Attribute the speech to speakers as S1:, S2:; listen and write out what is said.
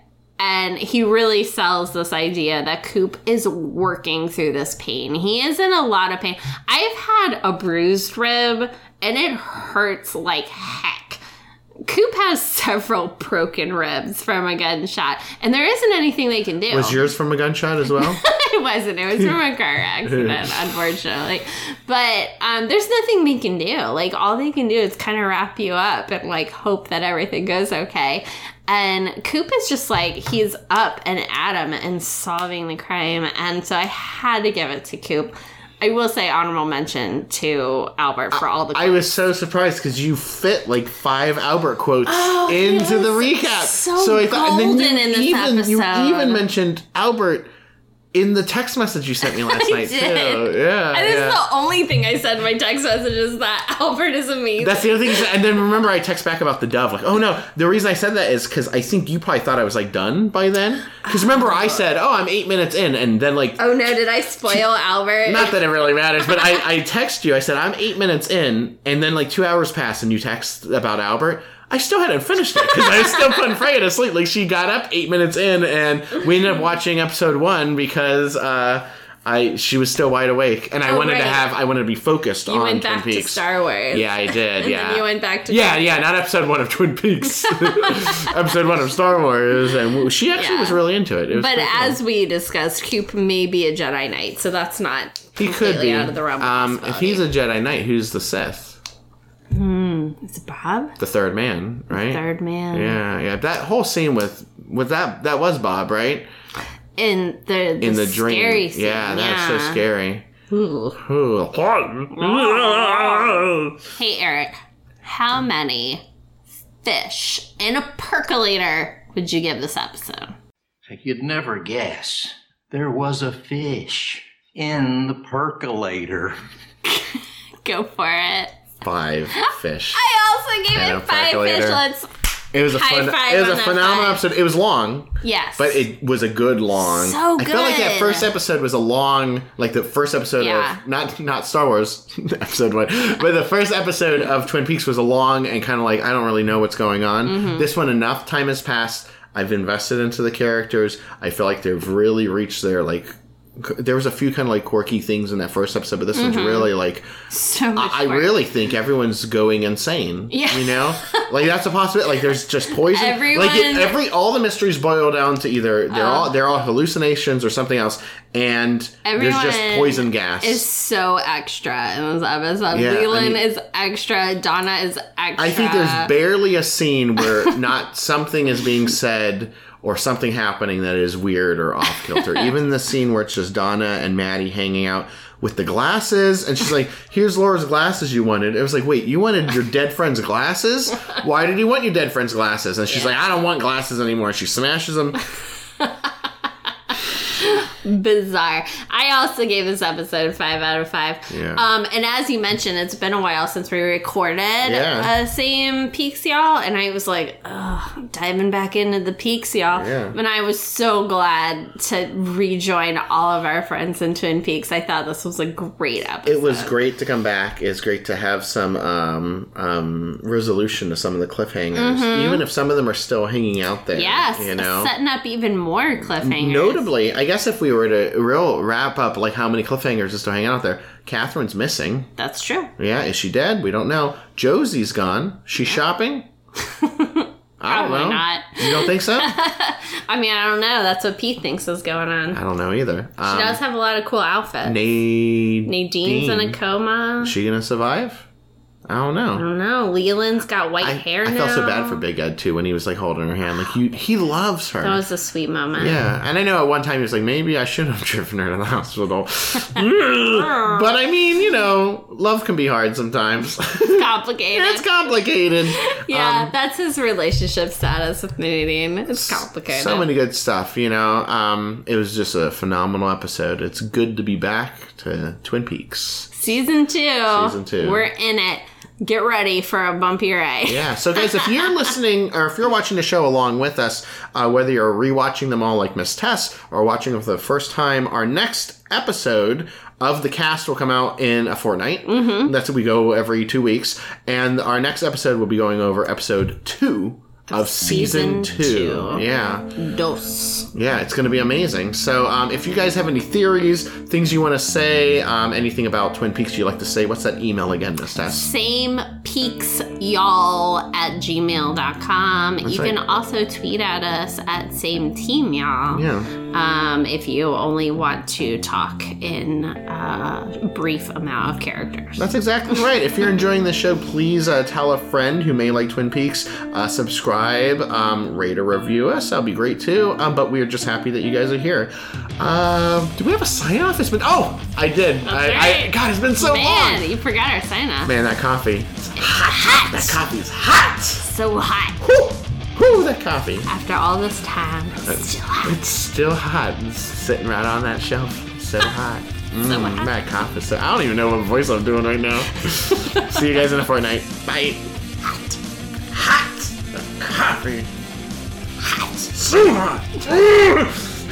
S1: and he really sells this idea that Coop is working through this pain. He is in a lot of pain. I've had a bruised rib, and it hurts like heck. Coop has several broken ribs from a gunshot, and there isn't anything they can do
S2: Was yours from a gunshot as well?
S1: it wasn't. It was from a car accident, unfortunately. But um, there's nothing they can do. Like all they can do is kind of wrap you up and like hope that everything goes okay. And Coop is just like he's up and at 'em and solving the crime. And so I had to give it to Coop. I will say honorable mention to Albert for all the.
S2: I was so surprised because you fit like five Albert quotes into
S1: it
S2: the
S1: was
S2: recap.
S1: Oh, so
S2: I thought, and then
S1: golden
S2: you
S1: in this
S2: even you
S1: episode.
S2: even mentioned Albert in the text message you sent me last night
S1: did.
S2: too. Yeah,
S1: and this
S2: yeah.
S1: is the only thing I said in my text message is that Albert is amazing.
S2: That's the other thing. is- And then remember, I text back about the dove. Like, oh no, the reason I said that is because I think you probably thought I was like done by then. Because remember, I said, oh, I'm eight minutes in, and then like
S1: oh no! Did I spoil Albert?
S2: Not that it really matters, but I, I text you. I said, I'm eight minutes in, and then like two hours pass, and you text about Albert. I still hadn't finished it because I still couldn't Freya to sleep. Like, she got up eight minutes in, and we ended up watching episode one because, uh, I she was still wide awake, and I
S1: Oh,
S2: wanted
S1: right.
S2: to have I wanted to be focused
S1: You
S2: on
S1: went
S2: Twin
S1: back
S2: Peaks.
S1: to Star Wars.
S2: Yeah, I did. yeah,
S1: you went back to
S2: yeah,
S1: Star
S2: yeah, not episode one of Twin Peaks, episode one of Star Wars, and she actually
S1: Yeah.
S2: was really into it. It was
S1: But
S2: pretty cool.
S1: as we discussed, Coop may be a Jedi Knight, so that's not
S2: he could
S1: completely
S2: be
S1: out of the realm. Of
S2: um, if
S1: possibility.
S2: he's a Jedi Knight, who's the Sith?
S1: it's Bob,
S2: the third man, right?
S1: third man,
S2: Yeah, yeah. That whole scene with with that that was Bob, right?
S1: in the, the
S2: In the dream.
S1: scary scene.
S2: yeah, that's so scary.
S1: Ooh.
S2: Ooh.
S1: Hey Eric, how many fish in a percolator would you give this episode?
S3: You'd never guess. There was a fish in the percolator.
S1: Go for it.
S2: Five fish.
S1: I also gave
S2: And
S1: it
S2: a
S1: five fish.
S2: percolator.
S1: Let's
S2: It was a
S1: High
S2: fun,
S1: five
S2: it was
S1: on
S2: a
S1: that
S2: phenomenal
S1: five.
S2: episode. It was long,
S1: yes,
S2: but it was a good long.
S1: So
S2: I felt like that
S1: good.
S2: first episode was a long, like the first episode
S1: Yeah.
S2: of not not Star Wars episode one, but the first episode of Twin Peaks was a long and kind of like I don't really know what's going on.
S1: Mm-hmm.
S2: This one, enough time has passed. I've invested into the characters. I feel like they've really reached their like. c- There was a few kind of like quirky things in that first episode, but this one's
S1: Mm-hmm.
S2: really like
S1: so much
S2: I
S1: work.
S2: really think everyone's going insane.
S1: Yeah.
S2: You know? Like that's a possibility. Like there's just poison. Like
S1: Everyone- Uh.
S2: every all the mysteries boil down to either they're all they're all hallucinations or something else and there's just
S1: Everyone
S2: poison gas.
S1: is so extra in this episode.
S2: Yeah, I
S1: Leland
S2: mean-
S1: is extra. Donna is extra.
S2: I think there's barely a scene where not something is being said or something happening that is weird or off kilter. Even the scene where it's just Donna and Maddie hanging out with the glasses, and she's like, "Here's Laura's glasses you wanted." It was like, "Wait, you wanted your dead friend's glasses? Why did you want your dead friend's glasses?" And she's like, "I don't want glasses anymore." She smashes them.
S1: bizarre. I also gave this episode five out of five.
S2: Yeah.
S1: Um, and as you mentioned, it's been a while since we recorded
S2: Yeah.
S1: uh, same peaks, y'all. And I was like, Ugh, diving back into the peaks, y'all.
S2: Yeah.
S1: And I was so glad to rejoin all of our friends in Twin Peaks. I thought this was a great episode.
S2: It was great to come back. It's great to have some um, um, resolution to some of the cliffhangers, even if some of them are still hanging out there.
S1: yes,
S2: you know,
S1: setting up even more cliffhangers.
S2: Notably, I guess if we were to real wrap up like how many cliffhangers is still hanging out there, Catherine's missing.
S1: That's true.
S2: Yeah, is she dead? We don't know. Josie's gone. She's shopping? I don't
S1: Probably
S2: know.
S1: not.
S2: You don't think so? I
S1: I mean, I don't know. That's what Pete thinks is going on.
S2: don't know either. Um,
S1: She does have a lot of cool outfits.
S2: Nadine.
S1: Nadine's in a coma.
S2: Is she gonna survive? I don't know.
S1: I don't know. Leland's got white
S2: I,
S1: hair
S2: I
S1: now.
S2: felt so bad for Big Ed too when he was like holding her hand. Like you, he loves her.
S1: That was a sweet moment.
S2: Yeah, and I know at one time he was like, maybe I should have driven her to the hospital. but I mean, you know, love can be hard sometimes.
S1: Complicated.
S2: it's complicated.
S1: yeah, that's his relationship status with Nadine. It's complicated.
S2: So many good stuff, you know. Um, it was just a phenomenal episode. It's good to be back to Twin Peaks.
S1: Season two.
S2: Season two.
S1: We're in it. Get ready for a bumpy ride.
S2: Yeah. So, guys, if you're listening or if you're watching the show along with us, uh, whether you're rewatching them all like Miss Tess or watching them for the first time, our next episode of the cast will come out in a fortnight. Mm-hmm. That's we go every two weeks, and our next episode will be going over episode two. Of
S1: Season
S2: season, two.
S1: two.
S2: Yeah.
S1: Dos.
S2: Yeah, it's going to be amazing. So, um, if you guys have any theories, things you want to say, um, anything about Twin Peaks you like to say, what's that email again, Miss Tess?
S1: Same peaks y'all at gmail.com. you
S2: right.
S1: can also tweet at us at same team y'all.
S2: Yeah.
S1: Um, if you only want to talk in a brief amount of characters.
S2: That's exactly right. If you're enjoying this show, please uh, tell a friend who may like Twin Peaks. Uh, subscribe, um, rate or review us. That'll be great too. Um, but we are just happy that you guys are here. Uh, do we have a sign off? It's been oh, I did. I, I
S1: right.
S2: God, it's been so
S1: Man,
S2: long.
S1: you forgot our sign off.
S2: Man, that coffee, that
S1: Hot.
S2: coffee is hot.
S1: So hot.
S2: Whew, whew, that coffee.
S1: After all this time, it's still hot.
S2: It's still hot. It's sitting right on that shelf. So hot.
S1: So
S2: Mm,
S1: hot.
S2: that coffee. So I don't even know what voice I'm doing right now. See you guys in a fortnight. Bye. Hot. Hot. Coffee. Hot. So hot.